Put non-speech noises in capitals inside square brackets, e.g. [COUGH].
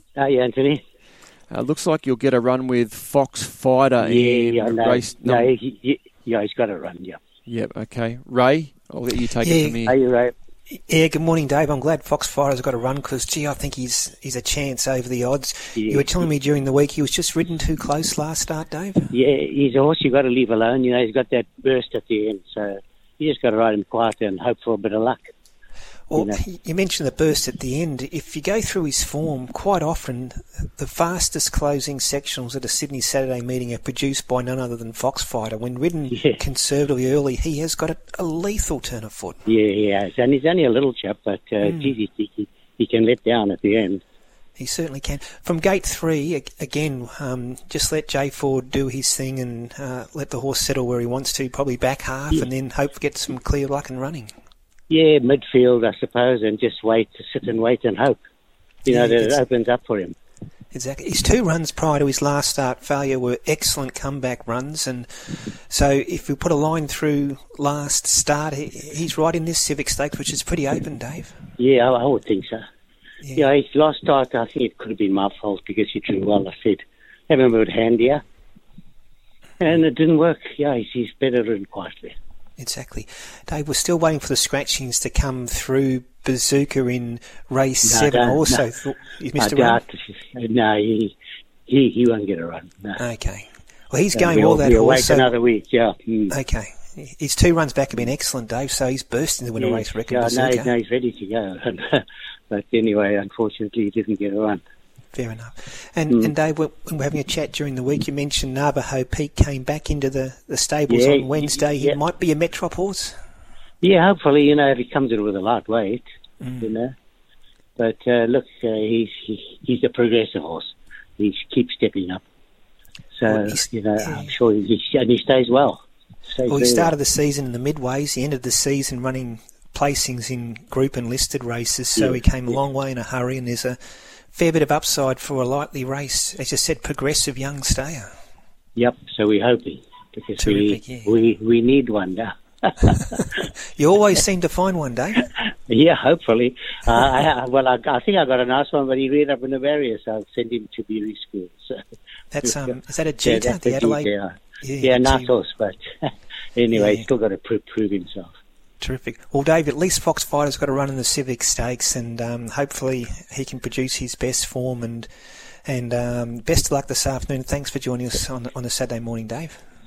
Hey, Anthony. Uh, looks like you'll get a run with Fox Fighter Uh, in yeah, no, race. no, num- he, he, yeah, he's got it run. Yeah. Yep. Okay. Ray, I'll let you take it Yeah. from here. Are you right? Yeah, good morning, Dave. I'm glad Foxfire's got a run because, gee, I think he's he's a chance over the odds. Yeah. You were telling me during the week he was just ridden too close last start, Dave. Yeah, he's a horse you got to leave alone. You know, he's got that burst at the end, so you just got to ride him quiet and hope for a bit of luck. Well, Yeah. you, mentioned the burst at the end. If you go through his form, quite often the fastest closing sectionals at a Sydney Saturday meeting are produced by none other than Foxfighter. When ridden Yeah. conservatively early, he has got a, a lethal turn of foot. Yeah, he has. And he's only a little chap, but uh, Hmm. geez, he, he, he can let down at the end. He certainly can. From gate three, ag- again, um, just let Jay Ford do his thing and uh, let the horse settle where he wants to, probably back half, and then hope get some clear luck and running. Yeah, midfield, I suppose, and just wait, sit and wait and hope. You know, Yeah, that it it's- opens up for him. Exactly. His two runs prior to his last start failure were excellent comeback runs, and so if we put a line through last start, he, he's right in this Civic Stakes, which is pretty open, Dave. Yeah, I, I would think so. Yeah. Yeah, his last start, I think it could have been my fault because he drew well. I said, have him a bit handier. And it didn't work. Yeah, he's, he's better than quietly. Exactly. Dave, we're still waiting for the scratchings to come through. Bazooka in race No, seven. I don't- also no. thought you I missed a run. doubt. No, he, he, he won't get a run. No. Okay. Well, he's Uh, going We'll- all that we'll horse. wait so- another week, yeah. Mm. Okay. His two runs back have been excellent, Dave, so he's burst into win a Yeah, race record. eh? yeah, no, Bazooka. no, he's ready to go. [LAUGHS] but anyway, unfortunately, he didn't get a run. Fair enough. And, Hmm. and Dave, when we were having a chat during the week, you mentioned Navajo Peak came back into the, the stables Yeah, on Wednesday. He yeah. might be a Metrop horse. Yeah, hopefully, you know, if he comes in with a light weight, Mm. you know. But uh, look, uh, he's he, he's a progressive horse. He keeps stepping up. Well, So, he's- you know, yeah. I'm sure he, he, and he stays well. Stays Well, he very started the season in the midways. He ended the season running placings in group and listed races, so Yeah, he came a long way in a hurry, and there's a fair bit of upside for a lightly race. As you said, progressive young stayer. Yep, so we're hoping because Terrific, we, yeah. we we need one now. [LAUGHS] You always seem to find one, Dave. Yeah, hopefully. Uh, [LAUGHS] I, I- well, I, I think I got a nice one, but he ran up in the barrier, so I'll send him to be rescued. [LAUGHS] So, That's um, is that a yeah, Jeter, that's the a Adelaide? detail. Yeah, Yeah, nice gee, horse, but [LAUGHS] anyway, Yeah. he's still got to prove, prove himself. Terrific. Well, Dave, at least Fox Fighter's got to run in the Civic Stakes, and um, hopefully he can produce his best form. And and um, best of luck this afternoon. Thanks for joining us on on a Saturday morning, Dave.